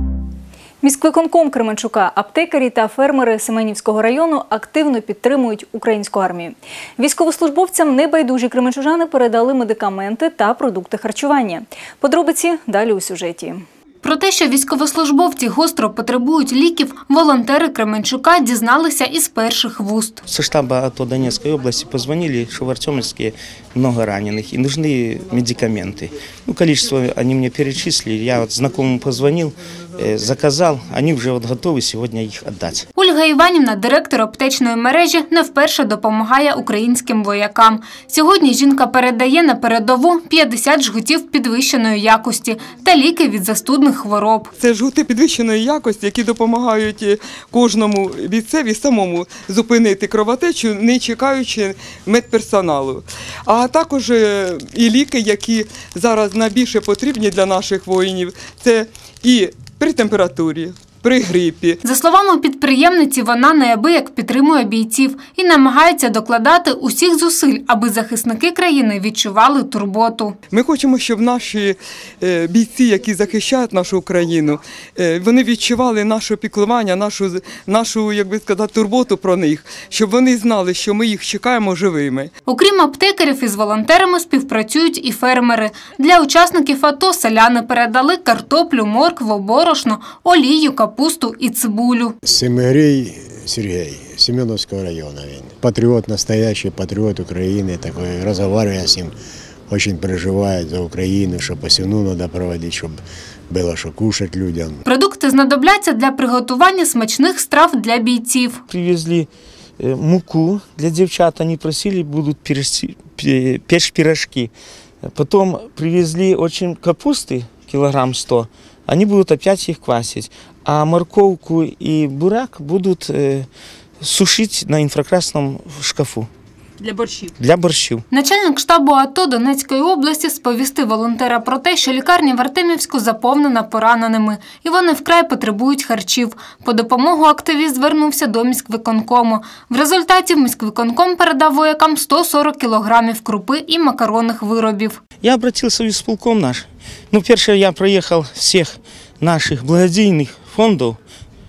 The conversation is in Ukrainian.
Міськвиконком Кременчука, аптекарі та фермери Семенівського району активно підтримують українську армію. Військовослужбовцям небайдужі кременчужани передали медикаменти та продукти харчування. Подробиці далі у сюжеті. Про те, що військовослужбовці гостро потребують ліків, волонтери Кременчука дізналися із перших вуст. Со штаба АТО Донецької області позвонили, що в Артемівській багато ранених і потрібні медикаменти. Ну, кількість вони мені перечислили, я от знайомому позвонив, заказал, они уже вот готовы сегодня их отдать. Ольга Іванівна, директор аптечної мережі, не вперше допомагає українським воякам. Сьогодні жінка передає на передову 50 жгутів підвищеної якості та ліки від застудних хвороб. Це жгути підвищеної якості, які допомагають е, кожному бійцеві самому зупинити кровотечу, не чекаючи медперсоналу. А також е, і ліки, які зараз найбільше потрібні для наших воїнів, це і при температурі, при грипі. За словами підприємниці, вона неабияк підтримує бійців і намагається докладати усіх зусиль, аби захисники країни відчували турботу. Ми хочемо, щоб наші е, бійці, які захищають нашу країну, е, вони відчували наше піклування, нашу, нашу, як би сказати, турботу про них, щоб вони знали, що ми їх чекаємо живими. Окрім аптекарів, із волонтерами співпрацюють і фермери. Для учасників АТО селяни передали картоплю, моркву, борошно, олію, капусту капусту і цибулю. семирій Сергій, Семеновського району. Він патріот, настоящий патріот України. Такий розговорює з ним, дуже переживає за Україну, що посівну треба проводити, щоб було що кушати людям. Продукти знадобляться для приготування смачних страв для бійців. Привезли е, муку для дівчат, вони просили, будуть печь пирожки. Потім привезли очень капусти килограмм 100, они будут опять их квасить. А морковку и бурак будут э, сушить на инфракрасном шкафу для борщів. Для борщів. Начальник штабу АТО Донецької області сповістив волонтера про те, що лікарня в Артемівську заповнена пораненими, і вони вкрай потребують харчів. По допомогу активіст звернувся до міськвиконкому. В результаті міськвиконком передав воякам 140 кілограмів крупи і макаронних виробів. Я обратився в сполком наш. Ну, перше, я проїхав всіх наших благодійних фондів.